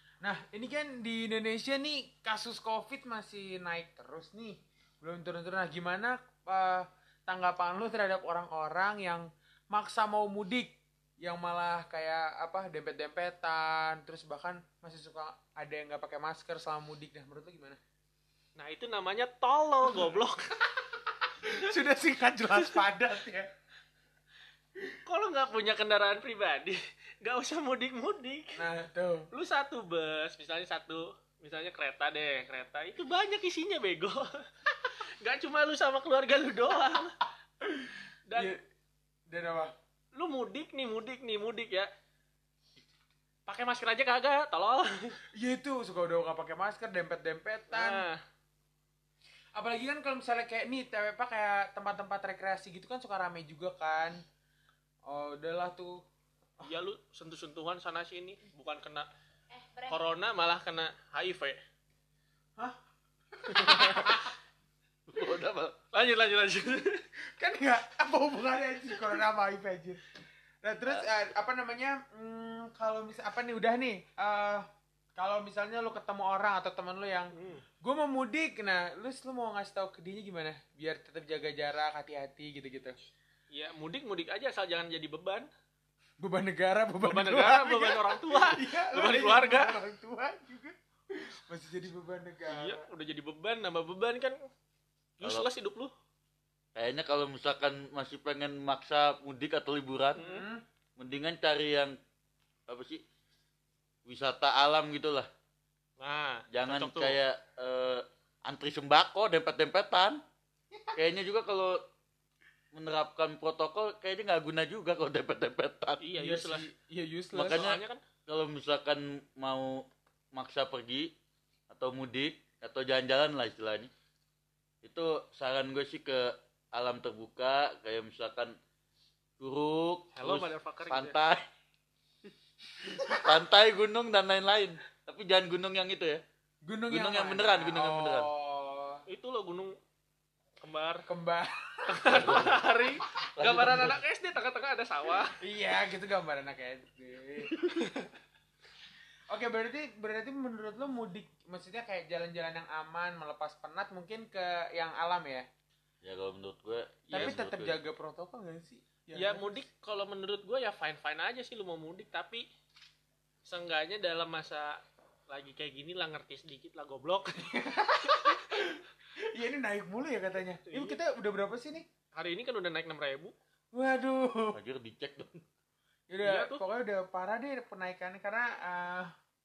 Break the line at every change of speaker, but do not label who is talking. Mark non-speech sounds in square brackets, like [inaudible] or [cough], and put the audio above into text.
Nah, ini kan di Indonesia nih kasus Covid masih naik terus nih. Belum turun-turun. Nah, gimana eh, tanggapan lu terhadap orang-orang yang maksa mau mudik yang malah kayak apa dempet-dempetan terus bahkan masih suka ada yang nggak pakai masker selama mudik nah menurut lu gimana
Nah itu namanya tolol goblok. [laughs]
sudah singkat jelas padat ya
Kalau nggak punya kendaraan pribadi, nggak usah mudik-mudik.
nah tuh
Lu satu bus, misalnya satu, misalnya kereta deh, kereta itu banyak isinya bego. [laughs] Nggak cuma lu sama keluarga lu doang. Dan
Iya. dan apa
lu mudik nih, mudik nih, mudik ya. Pakai masker aja kagak, tolol.
Iya itu suka udah nggak pakai masker dempet-dempetan
Nah,
apalagi kan kalau misalnya kayak nih TWP kayak tempat-tempat rekreasi gitu kan suka rame juga kan oh udahlah tuh
ya lu sentuh-sentuhan sana sini, bukan kena
Eh,
corona malah kena HIV. [laughs]
Udah, Bang.
Lanjut, lanjut, lanjut. [laughs]
kan nggak apa hubungannya sih corona sama HIV aja nah terus eh, apa namanya hmm, kalau misal apa nih udah nih eh kalau misalnya lu ketemu orang atau teman lu yang
Hmm.
gue mau mudik nah lu lu mau ngasih tahu ke dia gimana biar tetap jaga jarak hati-hati gitu-gitu
Ya mudik-mudik aja asal jangan jadi beban.
Beban negara beban,
Beban negara,
keluarga.
beban orang tua. [laughs]
Iya,
beban
jadi
keluarga.
beban orang tua juga masih jadi beban negara
Iya, udah jadi beban, nambah beban kan useless hidup lu.
Kayaknya kalau misalkan masih pengen maksa mudik atau liburan,
Hmm.
mendingan cari yang apa sih? Wisata alam gitu lah.
Nah,
Jangan kayak eh, antri sembako, dempet-dempetan. [laughs] Kayaknya juga kalau menerapkan protokol kayaknya nggak guna juga kalau dempet-dempetan.
iya,
Iya
useless.
sih, iya useless.
Makanya-
Soalnya kan
Kalau misalkan mau maksa pergi atau mudik atau jalan-jalan lah istilahnya, itu saran gue sih ke alam terbuka kayak misalkan curug,
hello
terus
motherfucker gitu ya.
pantai, [laughs] pantai, gunung dan lain-lain. Tapi jangan gunung yang itu ya.
gunung,
Gunung yang
mana?
beneran, gunung yang beneran.
Oh,
Itu loh gunung kembar
kembar.
hari gambaran anak SD tengah-tengah ada sawah
iya, gitu gambar anak SD. [laughs] Oke, berarti berarti menurut lo mudik maksudnya kayak jalan-jalan yang aman, melepas penat mungkin ke yang alam ya.
Ya kalau menurut gue,
Tapi
ya,
tetap jaga protokol gak sih?
ya mudik kalau menurut gue ya fine fine aja sih lu mau mudik tapi seenggaknya dalam masa lagi kayak gini lah ngerti sedikit lah goblok [laughs]
Iya ini naik mulu ya katanya. Ini
Iya.
kita udah berapa sih nih?
hari ini kan udah naik enam ribu
Waduh.
Anjir dicek dong.
Udah,
Iya tuh.
pokoknya udah parah deh penaikannya karena eh,